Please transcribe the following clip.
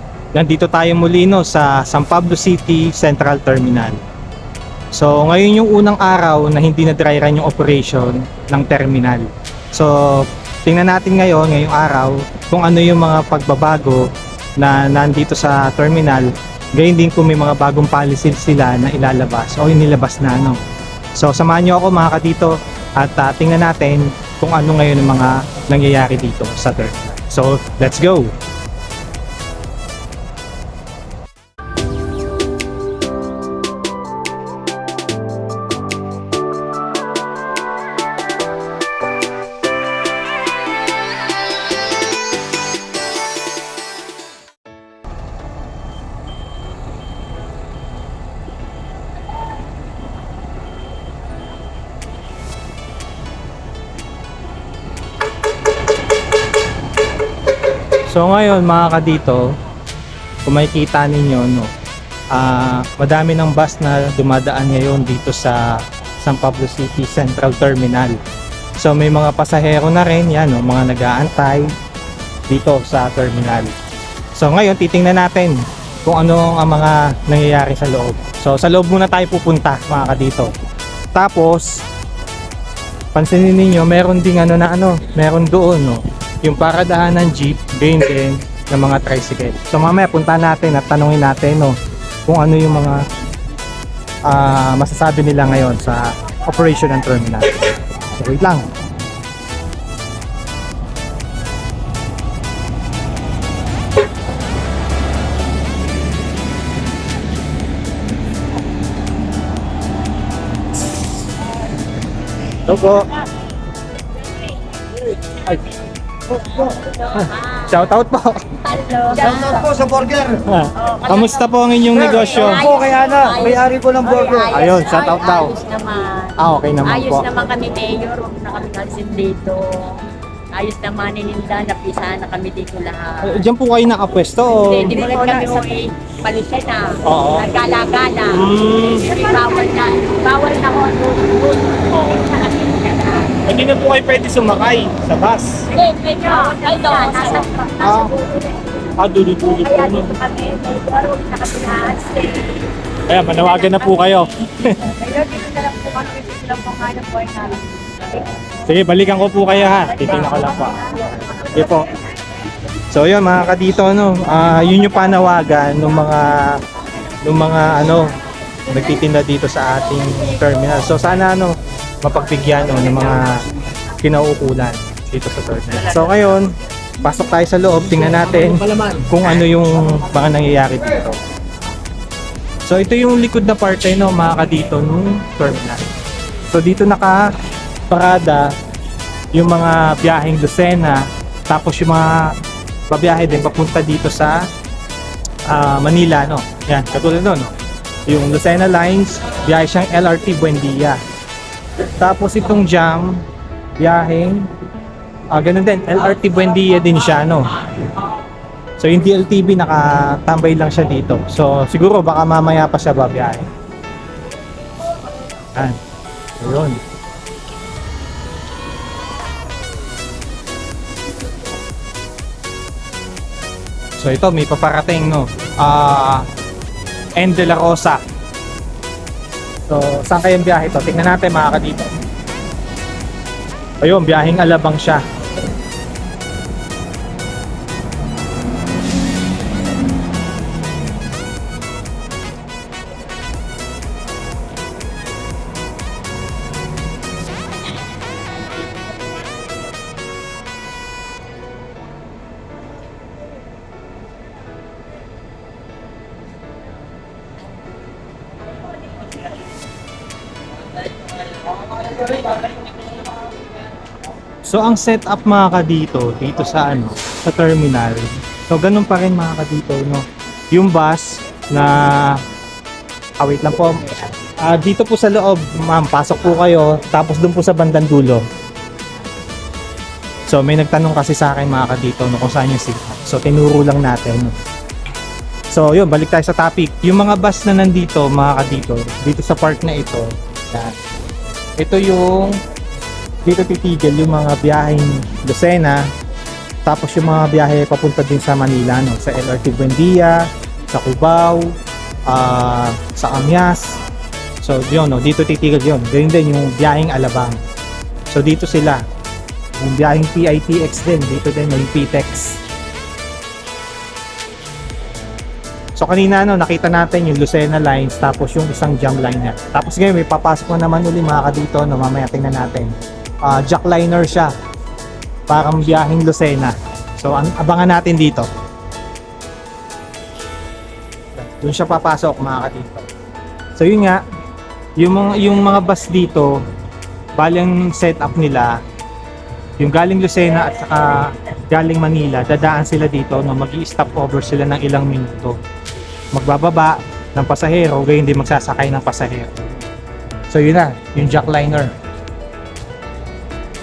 Nandito tayo muli no sa San Pablo City Central Terminal. So ngayon yung unang araw na hindi na dry run yung operation ng terminal. So tingnan natin ngayon, ngayong araw, kung ano yung mga pagbabago na nandito sa terminal. Gayun din kung may mga bagong policy sila na ilalabas o inilabas na ano. So samahan nyo ako mga kadito at ah, tingnan natin kung ano ngayon ang mga nangyayari dito sa terminal. So let's go! So ngayon mga kadito, kung makikita ninyo no, ah madami ng bus na dumadaan ngayon dito sa San Pablo City Central Terminal. So may mga pasahero na rin yan, no, mga nag-aantay dito sa terminal. So ngayon titingnan natin kung ano ang mga nangyayari sa loob. So sa loob muna tayo pupunta mga kadito. Tapos pansinin ninyo meron ding ano na ano, meron doon no, yung paradahan ng jeep, gain din ng mga tricycle. So mamaya punta natin at tanungin natin no, kung ano yung mga ah, masasabi nila ngayon sa operation ng terminal. So wait lang. Hello po. Ay. Shout out po. Shoutout po sa burger. Ah, Kamusta po ang inyong negosyo? Po kay Ana, may-ari po ng burger. Ayun, shout out daw. Ayos naman. Ah, okay naman Ayos po. naman kami mayor, huwag na kami alisin dito. Ayos naman nininda, napisahan na kami dito lahat. Eh, Diyan po kayo nakapwesto o? Hindi, di mo rin kami uwi, palisay na. Oo. Nagala-gala. Mm. Bawal na. Bawal na ako doon. doon. Hindi na po kayo pwede sumakay sa bus. Hindi, medyo. Ay, doon. Nasa, Ah. Ah, dulo-dulo po. Kaya no? dito kami. Kaya manawagan na po kayo. Medyo dito na lang po kami, dito lang po nga buhay namin. Sige, balikan ko po kayo ha. Titingnan ko lang po. Sige po. So yun mga kadito no, ah yun yung panawagan ng mga ng mga ano nagtitinda dito sa ating terminal. So sana ano mapagbigyan no, ng mga kinauukulan dito sa terminal. So ngayon, pasok tayo sa loob, tingnan natin kung ano yung mga nangyayari dito. So ito yung likod na parte no, mga kadito nung terminal. So dito naka parada yung mga biyaheng Lucena tapos yung mga babiyahe din papunta dito sa ah, Manila no. Yan, katulad no, no. Yung Lucena Lines, biyahe siyang LRT Buendia. Tapos itong jam, biyaheng ah ganun din, LRT Buendia din siya no. So yung DLTV nakatambay lang siya dito. So siguro baka mamaya pa siya babiyahe. Yan. Ayun. So ito may paparating no. Ah N de la Rosa. So saan kayang biyahe to? Tingnan natin mga kadito. Ayun, biyaheng Alabang siya. So ang setup mga kadito dito sa ano, sa terminal. So ganun pa rin mga kadito no. Yung bus na ah, wait lang po. Ah, dito po sa loob, ma'am, pasok po kayo tapos doon po sa bandang dulo. So may nagtanong kasi sa akin mga kadito no kung saan yung signal. So tinuro lang natin. So yun, balik tayo sa topic. Yung mga bus na nandito mga kadito, dito sa park na ito, yan. Ito yung dito titigil yung mga biyaheng Lucena Tapos yung mga biyahe papunta din sa Manila, no? sa LRT Buendia, sa Cubao, ah, sa Amias. So yun, no? dito titigil yun. Ganyan din yung biyaheng Alabang. So dito sila. Yung biyaheng PITX din, dito din may PTEX. So kanina no, nakita natin yung Lucena lines tapos yung isang jam liner. Tapos ngayon may papasok na naman uli mga kadito no, mamaya tingnan natin. Ah, jack liner siya. Parang biyaheng Lucena. So an- abangan natin dito. Doon siya papasok mga kadito. So yun nga, yung mga yung mga bus dito, balang setup nila yung galing Lucena at saka galing Manila, dadaan sila dito no, magi-stop over sila ng ilang minuto. Magbababa ng pasahero, gayon din magsasakay ng pasahero. So yun na, yung jackliner.